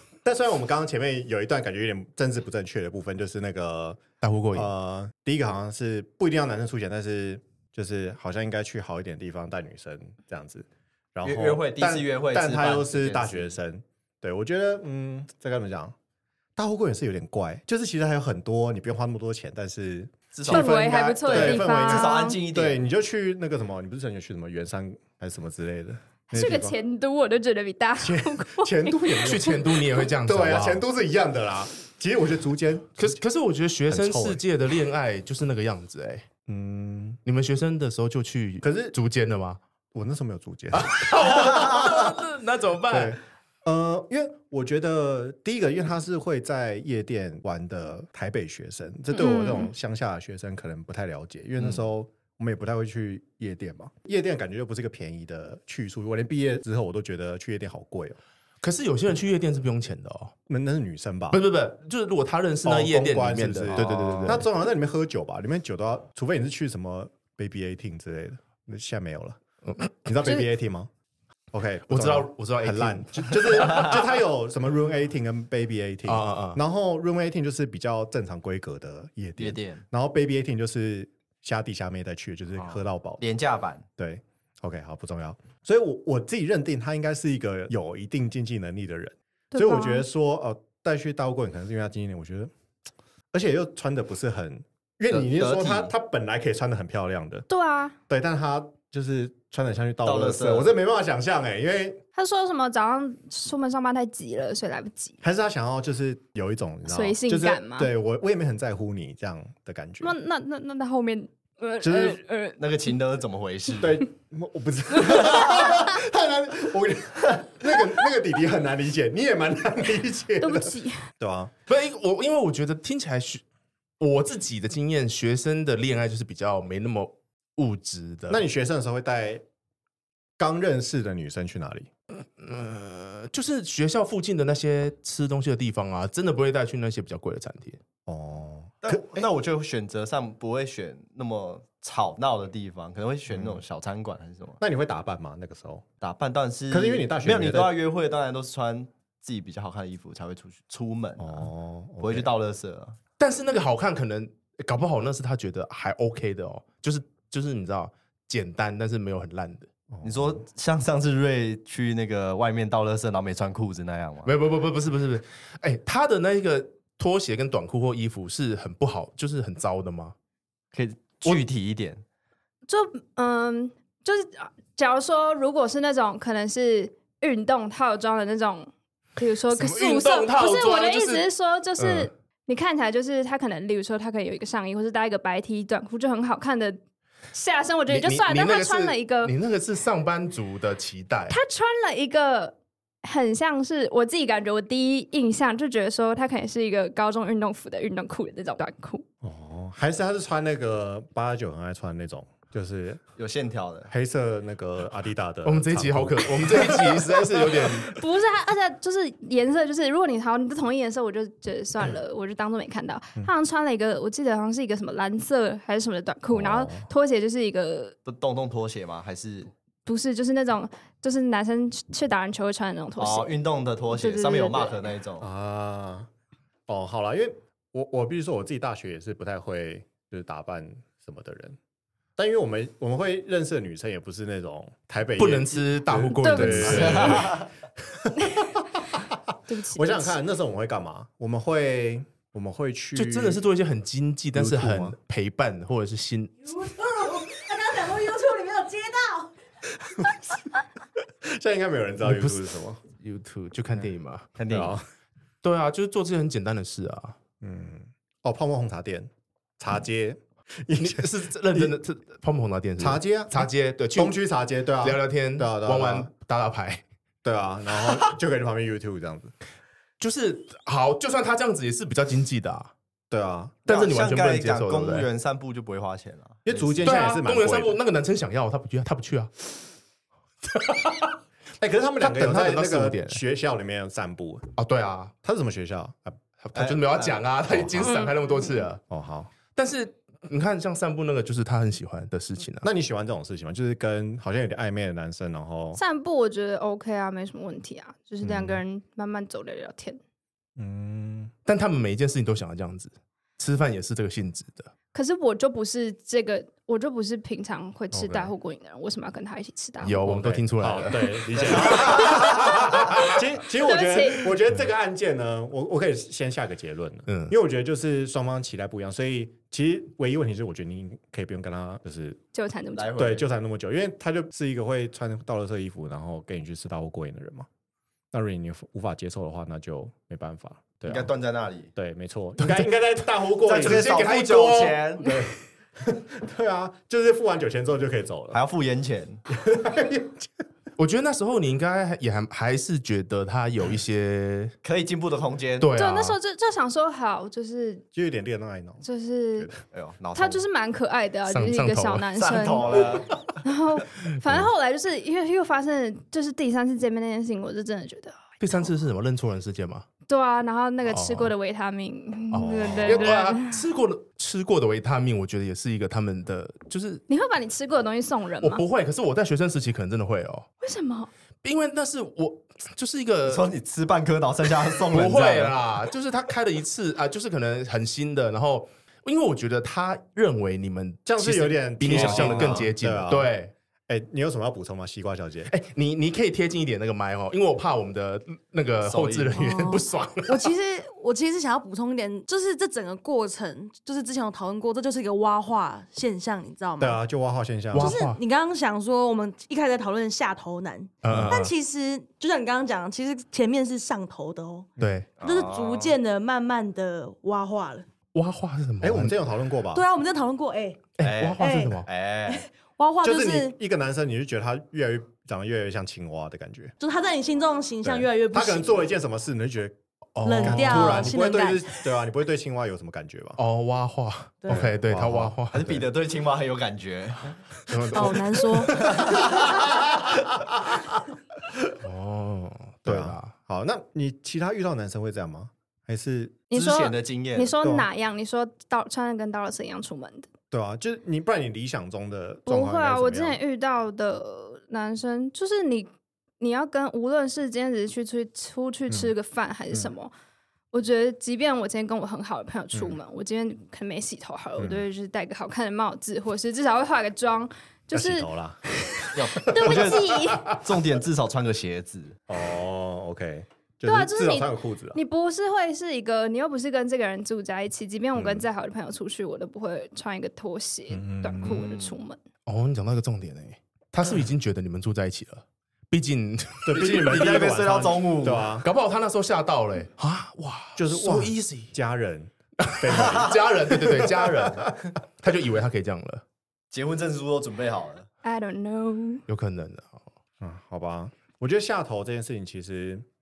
但虽然我们刚刚前面有一段感觉有点政治不正确的部分，就是那个大呼过瘾。呃，第一个好像是不一定要男生出钱，但是就是好像应该去好一点的地方带女生这样子。然后约约会第一次但约会但自他办又这件是大事学生，对我觉得嗯，这该怎么讲？大货柜也是有点怪，就是其实还有很多你不用花那么多钱，但是至少氛围应该还不错对的地氛围方，至至少安。静一对，点。你就去那个什么，你不是曾经去什么圆山还是什么之类的？那去个地方前都，我都觉得比大家前都也没有去前都你也会这样子， 对啊，好不好前都是一样的啦。其实我觉得竹间，可是可是我觉得学生很臭欸世界的恋爱就是那个样子哎。嗯，你们学生的时候就去可是竹间了吗？我那时候没有竹间。 嗯那怎么对？，呃，因为我觉得第一个，因为他是会在夜店玩的台北学生，这对我这种乡下的学生可能不太了解，因为那时候我们也不太会去夜店嘛。夜店感觉就不是一个便宜的去处，我连毕业之后我都觉得去夜店好贵哦。可是有些人去夜店是不用钱的哦，那那是女生吧不？是不是，不是就是如果他认识那哦夜店公关里面是的，不是对对对对对，那通常在里面喝酒吧，里面酒都要，除非你是去什么 Baby Eighteen 之类的，那现在没有了。你知道就是 Baby Eighteen 吗？ OK，我知不道重，要我知道 A 很烂，就就是 就它有什么 Room Eighteen 跟 Baby 啊 Eighteen，啊啊！然后 Room Eighteen 就是比较正常规格的夜夜店，店然后 Baby Eighteen 就是虾弟虾妹在去，就是喝到啊饱。廉价版，对，OK，好，不重要。所以我，我自己认定他应该是一个有一定经济能力的人，对所以我吧觉得说，呃，带去大陆过瘾，可能是因为他经济能力，我觉得，而且又穿的不是很，因为得你是得说体他他本来可以穿的很漂亮的，对啊，对，但他就是穿的像去倒倒垃垃圾圾，我这没办法想象哎，因为他说什么早上出门上班太急了，所以来不及。还是他想要就是有一种你知道随性就是感吗对我我也没很在乎你这样的感觉那，那那那那后面，呃就是呃呃，那个情德怎么回事？对，我我不知道， 太难，我那个那个弟弟很难理解，你也蛮难理解对不的，起，对啊吧？不是因我，因为我觉得听起来学我自己的经验，学生的恋爱就是比较没那么物质的。那你学生的时候会带刚认识的女生去哪里？呃，就是学校附近的那些吃东西的地方啊，真的不会带去那些比较贵的餐厅。哦，但那我就选择上不会选那么吵闹的地方，可能会选那种小餐馆还是什么那你会打扮吗？那个时候打扮，但是可是因为你大学没有你没都在要约会，当然都是穿自己比较好看的衣服才会出去出门啊，哦，不会去倒垃圾啊。但是那个好看，可能诶搞不好那是他觉得还 OK 的哦，就是就是你知道，简单但是没有很烂的。哦你说像上次瑞去那个外面倒垃圾，然后没穿裤子那样吗？没有不不不不是不是不是，哎，他的那个拖鞋跟短裤或衣服是很不好，就是很糟的吗？可以具体一点，就嗯，就是假如说，如果是那种可能是运动套装的那种，比如说什么宿舍运动套不装是我的就意是思是说，就是、嗯你看起来就是他可能，例如说他可以有一个上衣，或是搭一个白 T 短裤，就很好看的下身，我觉得也就你算了。你但你那他个是穿了一个，你那个是上班族的期待，他穿了一个很像是我自己感觉，我第一印象就觉得说他可能是一个高中运动服的运动裤的那种短裤，哦，还是他是穿那个八九很爱穿那种，就是有线条的。黑色那 个阿迪达的。我们这一集好可，，我们这一集实在是 有点，不是啊他，而且就是颜色，就是如果你好你不同意颜色，我就觉得算 了，我就当做没看到。他好像穿了一个，我记得好像是一个什么蓝色还是什么的短裤，然后拖鞋就是一个不洞洞拖鞋吗？还是不是就是那种就是男生去去打篮球会穿的那种拖哦鞋，运动的拖对鞋，对对上面有对 mark 对的那一种？啊，哦，好了，因为我我必须说我自己大学也是不太会就是打扮什么的人，但因为我们我们会认识的女生也不是那种台北不能吃大富贵对的不对对起人。对 对对不起，我想想对不起，看，那时候我们会干嘛？我们会我们会去，就真的是做一些很经济，但是 YouTube 很吗陪伴或者是心。他刚刚讲说 YouTube 里面有接到，现在应该没有人知道 YouTube 是什么， YouTube 就看电影嘛，看对电啊影，，对啊，就是做这些很简单的事 啊。嗯，哦，泡沫红茶店、茶街、你是认真的，是泡沫红茶店是不是嗯茶街啊，茶街，对，去东区茶街，对啊，聊聊天，对啊对啊玩对啊玩打打牌，对啊，然后就可以去旁边 YouTube 这样子，就是好。就算他这样子也是比较经济的啊，对啊，但是你完全不像刚能才接讲受，对不公对？园散步就不会花钱了，因为竹间对现在啊也是，蛮公贵园散步的。那个男生想要，他不去，他不去啊。哎，可是他们两个有在他等他等到那四五个点学校里面散步，哦，对啊，他是什么学校啊？他他就是没有要讲啊，他已经闪开那么多次了。哦，好，但是你看，像散步那个，就是他很喜欢的事情啊。那你喜欢这种事情吗？就是跟好像有点暧昧的男生，然后散步我觉得 OK 啊，没什么问题啊，就是两个人慢慢走聊聊天。嗯，但他们每一件事情都想要这样子，吃饭也是这个性质的。可是我就不是这个，我就不是平常会吃 OK 大户过瘾的人，为什么要跟他一起吃大户？有，我们都听出来好了。对，理解。 其 实，其实我觉对不得，我觉得这个案件呢，我我可以先下个结论了，嗯嗯，因为我觉得就是双方期待不一样，所以其实唯一问题是，我觉得你可以不用跟他就是纠缠这么久来，回对纠缠那么久，因为他就是一个会穿到了色衣服，然后跟你去吃大锅过瘾的人嘛。那如果你无法接受的话，那就没办法，对、应啊，该断在那里，对，没错，应该应该在大锅过在瘾这直边接少给他付一酒锅钱，对啊，就是付完九千之后就可以走还了。要付烟钱。我觉得那时候你应该也还还是觉得他有一些可以进步的空间。，对对啊，，那时候就就想说，好，就是就有点恋爱脑，就是哎呦，脑他痛就是蛮可爱的、啊，就上是一个小男上头生。了， 然后反正后来就是因为又发生了，就是第三次见面那件事情，我就真的觉得，第三次是什么认错人事件吗？对啊。然后那哦个吃过的维他命，对对因为对对，啊，吃过的吃过的维他命，我觉得也是一个他们的，就是你会把你吃过的东西送人我吗？不会，可是我在学生时期可能真的会哦。为什么？因为那是我就是一个说你吃半颗，然后剩下送人不会，啦，就是他开了一次啊，就是可能很新的，然后因为我觉得他认为你们这样是其实有点比你想象的更接贴近心啊，对对。哎，你有什么要补充吗，西瓜小姐？哎，你你可以贴近一点那个麦哦，因为我怕我们的那个后置人员手艺不爽。啊我其实我其实想要补充一点，就是这整个过程，就是之前有讨论过，这就是一个蛙化现象，你知道吗？对啊，就挖号现象，挖就是你刚刚想说，我们一开始在讨论下头男，嗯，但其实就像你刚刚讲，其实前面是上头的哦，对，就是啊逐渐的、慢慢的蛙化了。挖话是什么？哎，我们之前有讨论过吧？对啊，我们在讨论过，哎，哎，挖话是什么？哎，蛙化就就是是你一个男生，你就觉得他越来越长得越来越像青蛙的感觉。就是他在你心中的形象对越来越不他可能行，做了一件什么事，你就觉得哦冷掉突然，你信不会任对感这对啊，你不会对青蛙有什么感觉吧？哦，挖话。对 OK，对他挖挖话还是彼得对青蛙很有感觉，好难 说。哦，对对啦啊。。好，那你其他遇到男生会这样吗？还是你之说前的经验，你说对啊哪样？你说到穿的跟刀老师一样出门的？对啊？就是你，不然你理想中的状不况会啊，应该我是之怎么样前遇到的男生就是你，你要跟无论是今天只是去出去出去嗯吃个饭还是什么，我觉得即便我今天跟我很好的朋友出嗯门，我今天可能没洗头好了，我都会就是戴个好看的帽子，或是至少会化个妆，要就是洗头啦。要对不我觉得起， 重点至少穿个鞋子，哦，OK，对啊就就是是至少你穿个裤子啦。你不是会是一个，你又不是跟这个人住在一起，即便嗯我跟再好的朋友出去，我都不会穿一个拖鞋、短裤我就出嗯门。哦，你讲到一个重点哎，他是不是已经觉得你们住在一起了？毕竟， 对，毕竟你们在那第一个边晚睡到上中午对啊，搞不好他那时候吓到了欸啊！哇，就是哇 so easy，家人家人，对对对，家人， 他就以为他可以这样了，结婚证书都准备好了， I don't know，有可能的。 嗯，好吧。我觉得下头这件事情，其实